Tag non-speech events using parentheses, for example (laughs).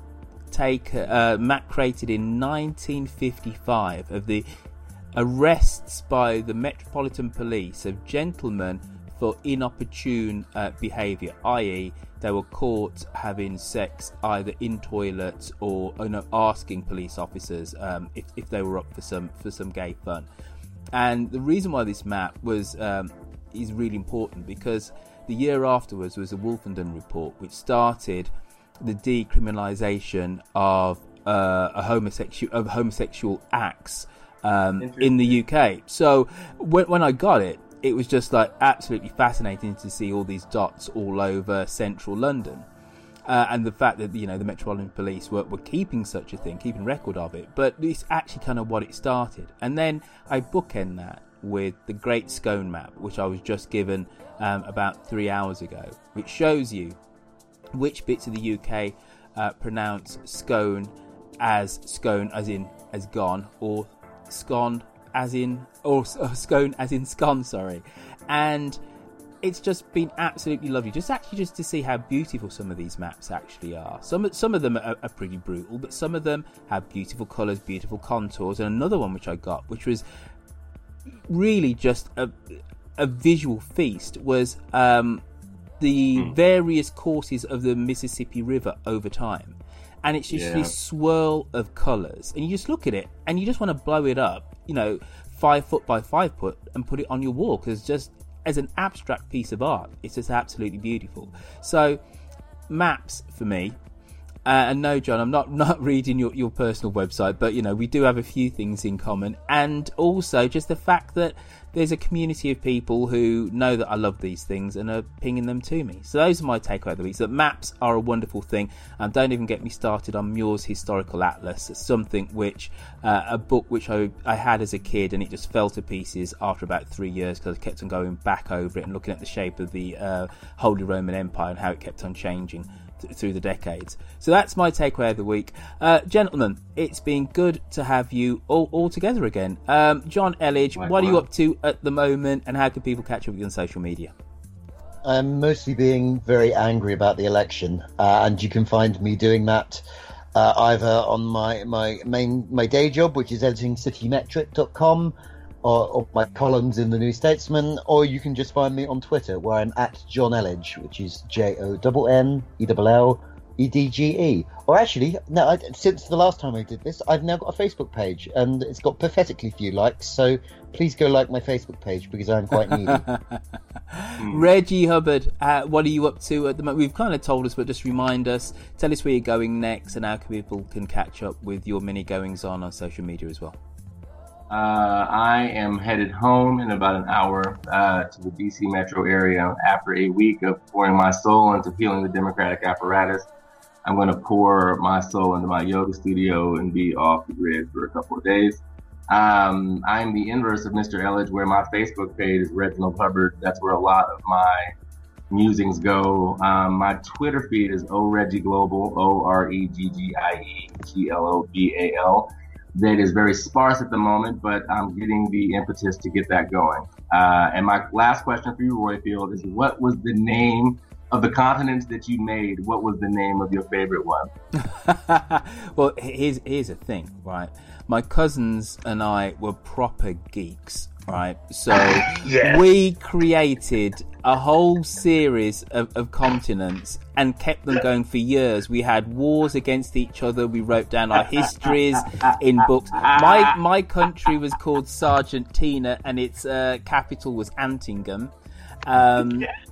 take uh, map created in 1955 of the arrests by the Metropolitan Police of gentlemen for inopportune uh, behaviour, i.e., they were caught having sex either in toilets or you know, asking police officers um, if, if they were up for some for some gay fun. And the reason why this map was um, is really important because the year afterwards was the Wolfenden report, which started the decriminalisation of uh, a homosexual of homosexual acts um, in the UK. So when, when I got it, it was just like absolutely fascinating to see all these dots all over central London. Uh, and the fact that you know the Metropolitan Police were, were keeping such a thing, keeping record of it, but it's actually kind of what it started. And then I bookend that with the Great Scone Map, which I was just given um, about three hours ago, which shows you which bits of the UK uh, pronounce scone as scone as in as gone, or scone as in or, or scone as in scone. Sorry, and it's just been absolutely lovely. Just actually just to see how beautiful some of these maps actually are. Some some of them are, are pretty brutal, but some of them have beautiful colours, beautiful contours. And another one which I got, which was really just a a visual feast, was um, the various courses of the Mississippi River over time. And it's just Yeah. this swirl of colours, and you just look at it, and you just want to blow it up, you know, five foot by five foot, and put it on your wall because just as an abstract piece of art, it's just absolutely beautiful. So, maps for me Uh, and no, Jonn, I'm not (laughs) not reading your, your personal website, but you know we do have a few things in common, and also just the fact that there's a community of people who know that I love these things and are pinging them to me. So those are my takeaway of the week. That maps are a wonderful thing, and don't even get me started on Muir's Historical Atlas. Something which uh, a book which I, I had as a kid, and it just fell to pieces after about three years because I kept on going back over it and looking at the shape of the uh, Holy Roman Empire and how it kept on changing through the decades. So that's my takeaway of the week. Uh, gentlemen, it's been good to have you all, all together again. Um, Jonn Elledge, what are you up to at the moment and how can people catch up with you on social media? I'm mostly being very angry about the election, uh, and you can find me doing that uh, either on my, my main my day job, which is editing citymetric.com, or, or, my columns in the New Statesman, or you can just find me on Twitter where I'm at Jonn Elledge, which is J O N N E L L E D G E. Or actually, no, I, since the last time I did this, I've now got a Facebook page and it's got pathetically few likes. So please go like my Facebook page because I'm quite needy. (laughs) Reggie Hubbard, uh, what are you up to at the moment? We've kind of told us, but just remind us. Tell us where you're going next and how people can catch up with your mini goings on on social media as well. Uh, I am headed home in about an hour uh, to the DC metro area after a week of pouring my soul into healing the Democratic apparatus. I'm going to pour my soul into my yoga studio and be off the grid for a couple of days. Um, I'm the inverse of Mr. Elledge, where my Facebook page is Reginald Hubbard. That's where a lot of my musings go. Um, my Twitter feed is O Reggie Global, O R E G G I E G L O B A L that is very sparse at the moment, but I'm getting the impetus to get that going. Uh, and my last question for you, Roifield, is what was the name of the continents that you made? What was the name of your favorite one? (laughs) well, here's here's a thing, right? My cousins and I were proper geeks right? So (laughs) yeah. we created a whole series of, of, continents and kept them going for years. We had wars against each other. We wrote down our histories in books. My my country was called Sargentina, and its uh, capital was Antingham. Um,